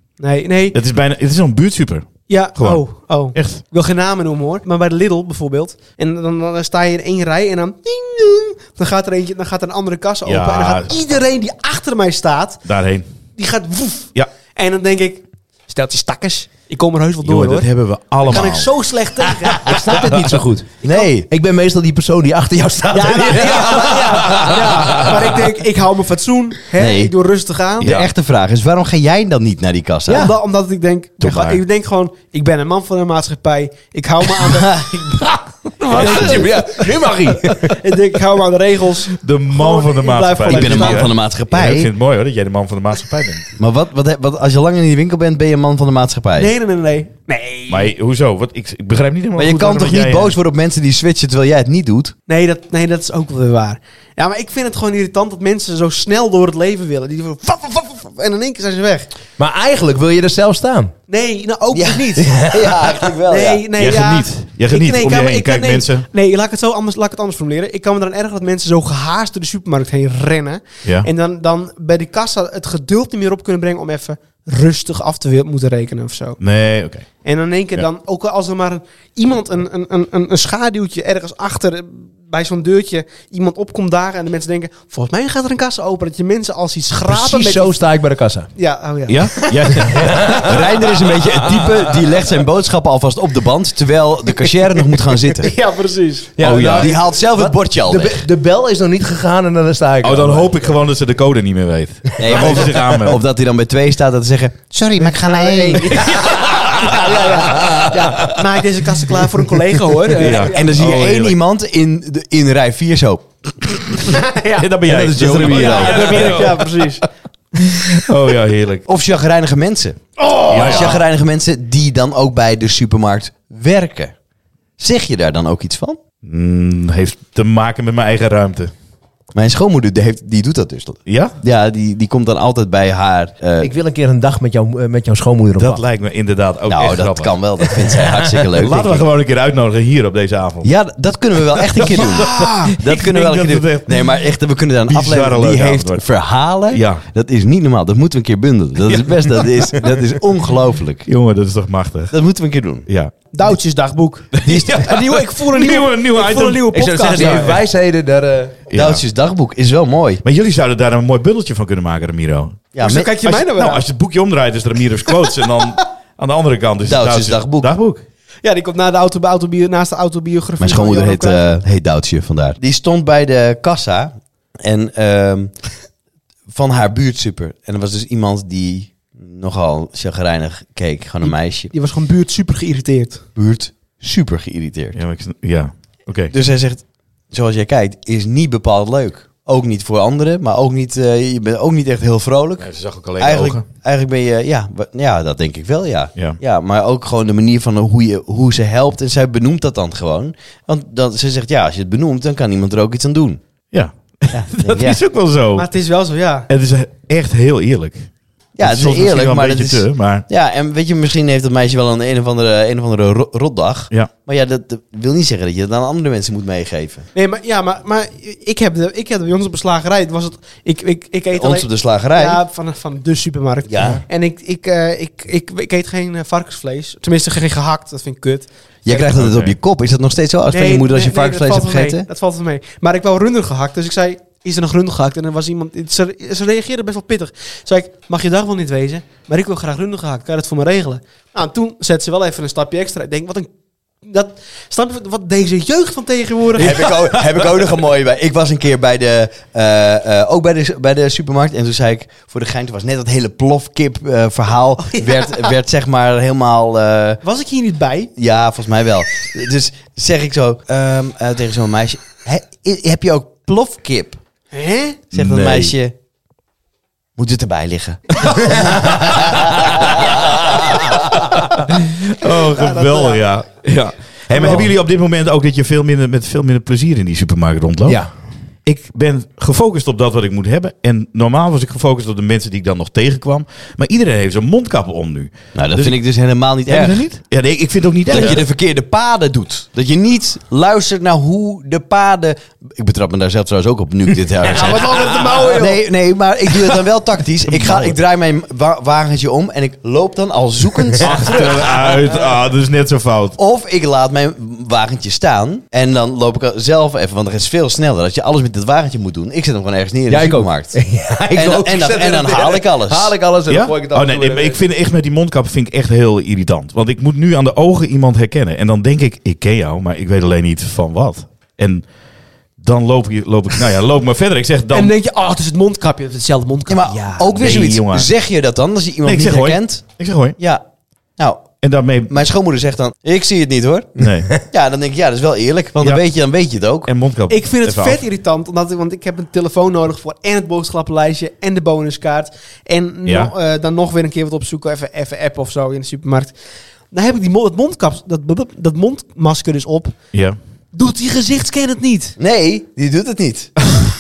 Nee, nee. Het is bijna, het is een buurtsuper. Ja, Gewoon. oh, oh. Echt. Ik wil geen namen noemen hoor, maar bij de Lidl bijvoorbeeld. En dan, dan, dan sta je in één rij en dan... Ding, ding, dan gaat er eentje, dan gaat er een andere kassa open. Ja. En dan gaat iedereen die achter mij staat, Daarheen. die gaat woef. Ja. En dan denk ik, stelt je stakkers. Ik kom er heus wel door Joh, dat hoor. hebben we allemaal. Kan ik zo slecht tegen. Ik snap het niet zo goed. Nee. nou, Ik ben meestal die persoon die achter jou staat. Ja, maar, ja, ja, ja. maar ik denk, ik hou mijn fatsoen. Hè? Nee. Ik doe rustig aan. De Ja. echte vraag is, waarom ga jij dan niet naar die kassa? Ja. Omdat, omdat ik denk, ik, ga- maar. ik denk gewoon, ik ben een man van de maatschappij. Ik hou me aan de, nu mag hij. ik denk, ik hou me aan de regels. De man Gewoon, van de ik blijf maatschappij. gewoon Ik ben een man van de Ja, maatschappij. ik vind het mooi hoor, dat jij de man van de maatschappij bent. Maar wat, wat, wat, als je lang in die winkel bent, ben je een man van de maatschappij. Nee, nee, nee. Nee. nee. Maar je- hoezo? Wat, ik, ik begrijp niet helemaal Maar je goed kan waarom toch niet jij- boos worden op mensen die switchen terwijl jij het niet doet? Nee, dat, nee, dat is ook wel weer waar. Ja, maar ik vind het gewoon irritant dat mensen zo snel door het leven willen. Die van, vaf, vaf, vaf, vaf, en in één keer zijn ze weg. Maar eigenlijk wil je er zelf staan. Nee, nou ook dus niet. Ja, eigenlijk wel. Nee, nee, Jij ja. geniet. Jij geniet om je kan me- heen. kan- Kijk, nee, mensen. Nee, laat ik het zo anders, laat ik het anders formuleren. Ik kan me dan erg dat mensen zo gehaast door de supermarkt heen rennen. Ja. En dan, dan bij de kassa het geduld niet meer op kunnen brengen om even rustig af te wil- moeten rekenen of zo. Nee, oké. En dan in één keer Ja. dan, ook als er maar een- iemand, een, een- een, een, een schaduwtje ergens achter eh, bij zo'n deurtje, iemand opkomt daar en de mensen denken, volgens mij gaat er een kassa open. Dat je mensen al ziet schrapen Precies met zo die- sta ik bij de kassa. Ja, oh ja. Ja? ja? Reinder is een beetje het type die legt zijn boodschappen alvast op de band, terwijl de cashier nog moet gaan zitten. Ja, precies. oh ja, nou, die haalt zelf het bordje al de, weg. be- de bel is nog niet gegaan en dan sta ik Oh, er dan al. hoop ik gewoon dat ze de code niet meer weet. Nee, Dan maar moet ze zich aanmelden. of dat hij dan bij twee staat en te zeggen, sorry, maar ik ga naar één. Ja, ja, ja. ja. Maak deze kassa klaar voor een collega hoor. Eh, Ja. En dan zie je Oh, één heerlijk. iemand in, de, in rij 4 zo. ja. dat ben jij. dat is Joe. Remy. Ja, Ja, dat ben ik, ja, precies. Oh ja, heerlijk. Of chagrijnige mensen. maar chagrijnige mensen die dan ook bij de supermarkt werken. Zeg je daar dan ook iets van? Mm, heeft te maken met mijn eigen ruimte. Mijn schoonmoeder die, heeft, die doet dat dus. Ja? Ja, die, die komt dan altijd bij haar. eh, Ik wil een keer een dag met, jou, eh, met jouw schoonmoeder op Dat pad. lijkt me inderdaad ook nou, echt dat grappig. kan wel. Dat vindt zij hartstikke leuk. Laten we denk ik. gewoon een keer uitnodigen hier op deze avond. Ja, d- dat kunnen we wel echt een keer doen. Dat ik kunnen we wel een denk keer dat doen. het echt Nee, maar echt, we kunnen daar een bizarre aflevering. Die leuke heeft avond wordt. verhalen. Ja. Dat is niet normaal. Dat moeten we een keer bundelen. Dat is Ja. best. Dat is, dat is ongelooflijk. Jongen, dat is toch machtig. Dat moeten we een keer doen. Ja. Douwtjes dagboek. Die is, Een nieuwe, ik voel een nieuwe, Nieuwe- nieuwe ik voel item. een nieuwe Ik zou podcast. zeggen, die Ja. wijsheden, daar... eh, Ja. Douwtjes dagboek is wel mooi. Maar jullie zouden daar een mooi bundeltje van kunnen maken, Ramiro. Ja, Dus dan met- kijk je Als mij je, nou nou, weer aan. als je het boekje omdraait, is er Ramiro's quotes. en dan aan de andere kant is het Douwtjes dagboek. Ja, die komt na de auto, autobio, naast de autobiografie. Mijn schoonmoeder van heet, Johan eh heet Douwtje vandaar. Die stond bij de kassa en, ehm, van haar buurtsuper. En er was dus iemand die nogal chagrijnig keek. Gewoon een meisje. Die was gewoon buurt super geïrriteerd. Buurt super geïrriteerd. Ja, maar ik, sn- ja. oké. Dus hij zegt, zoals jij kijkt, is niet bepaald leuk. Ook niet voor anderen, maar ook niet, eh, je bent ook niet echt heel vrolijk. ze zag ook alleen Eigenlijk, eigenlijk ben je, ja, wa- ja, dat denk ik wel, ja. Ja. maar ook gewoon de manier van hoe, je, hoe ze helpt. En zij benoemt dat dan gewoon. Want dat, ze zegt, ja, als je het benoemt, dan kan iemand er ook iets aan doen. Ja, Ja, dat ja. is ook wel eh, zo. Maar het is wel zo, ja. Het is echt heel eerlijk. ja het is soms misschien wel eerlijk, een maar dat beetje is... te, maar Ja, en weet je, misschien heeft dat meisje wel een, een of andere, een of andere ro- rotdag. ja. Maar ja, dat, dat wil niet zeggen dat je dat aan andere mensen moet meegeven. Nee, maar, ja, maar, maar ik heb de, ik heb bij ons op de slagerij, het was het, ik, ik, ik eet Ons alleen... op de slagerij. Ja, van, van de supermarkt. Ja. En ik, ik, eh, ik, ik, ik eet geen eh, varkensvlees. Tenminste, geen gehakt. Dat vind ik kut. Jij krijgt dat op je kop. Is dat nog steeds zo als van je moeder als je nee, nee, varkensvlees hebt dat valt wel mee. gegeten? Dat valt wel mee. Maar ik wou runder gehakt. Dus ik zei, is er nog runder gehakt? En er was iemand, ze, ze reageerde best wel pittig. Zei ik, mag je dag wel niet wezen? Maar ik wil graag runder gehakt. Kan je dat voor me regelen? Nou, en toen zet ze wel even een stapje extra. Ik denk, wat een... Dat, snap je wat deze jeugd van tegenwoordig... heb, ik ook, heb ik ook nog een mooie bij. Ik was een keer bij de, eh, eh, ook bij de, bij de supermarkt. En toen zei ik, voor de gein, toen was net dat hele plofkip eh, verhaal. werd, werd zeg maar helemaal... eh, Was ik hier niet bij? ja, volgens mij wel. dus zeg ik zo ehm, eh, tegen zo'n meisje. "Hè, i- heb je ook plofkip? Hè? Zegt dat Nee. meisje. Moet het erbij liggen? Oh, geweldig, ja. ja. Hey, maar hebben jullie op dit moment ook dat je veel minder, met veel minder plezier in die supermarkt rondloopt? ja. Ik ben gefocust op dat wat ik moet hebben. En normaal was ik gefocust op de mensen die ik dan nog tegenkwam. Maar iedereen heeft zijn mondkap om nu. Nou, dat Dus- vind ik dus helemaal niet Heb erg. je dat niet? Ja, nee, ik vind het ook niet Dat erg. je de verkeerde paden doet. Dat je niet luistert naar hoe de paden... Ik betrap me daar zelf trouwens ook op nu ik dit jaar zeg. Nee, nee, maar ik doe het dan wel tactisch. Ik, ga, ik draai mijn wa- wagentje om en ik loop dan al zoekend terug. Achteruit. Ah, dat is net zo fout. Of ik laat mijn wagentje staan en dan loop ik al zelf even, want dat is veel sneller. Dat je alles met het wagentje moet doen. Ik zet hem gewoon ergens neer in de Ja, ik ook. supermarkt. Ja, En ik wil dan- ook en dan- zetten en dan in het- haal ik alles. Haal ik alles en Ja? dan gooi ik het oh, af. nee, nee, maar ik vind echt met die mondkap vind ik echt heel irritant. Want ik moet nu aan de ogen iemand herkennen. En dan denk ik, ik ken jou, maar ik weet alleen niet van wat. En dan loop, je, loop ik, nou ja, loop maar verder. Ik zeg En dan dan... denk je, oh, het is het mondkapje. Het is hetzelfde Ja, mondkapje. maar ook weer nee, zoiets. jongen. Zeg je dat dan, als je iemand Nee, ik niet zeg hoi. herkent? Ik zeg hoi. Ja. Nou, En daarmee... mijn schoonmoeder zegt dan, ik zie het niet hoor. Nee. Ja, dan denk ik, ja, dat is wel eerlijk. Want dan, Ja. weet je, dan weet je het ook. En mondkap. Ik vind het even vet af. irritant, omdat ik, want ik heb een telefoon nodig voor en het boodschappenlijstje en de bonuskaart. En Ja. nog, eh, dan nog weer een keer wat opzoeken, even, even app of zo in de supermarkt. Dan heb ik die mo- het mondkap, dat, blub- blub- dat mondmasker dus op. Ja. Doet die gezichtscan het niet? Nee, die doet het niet.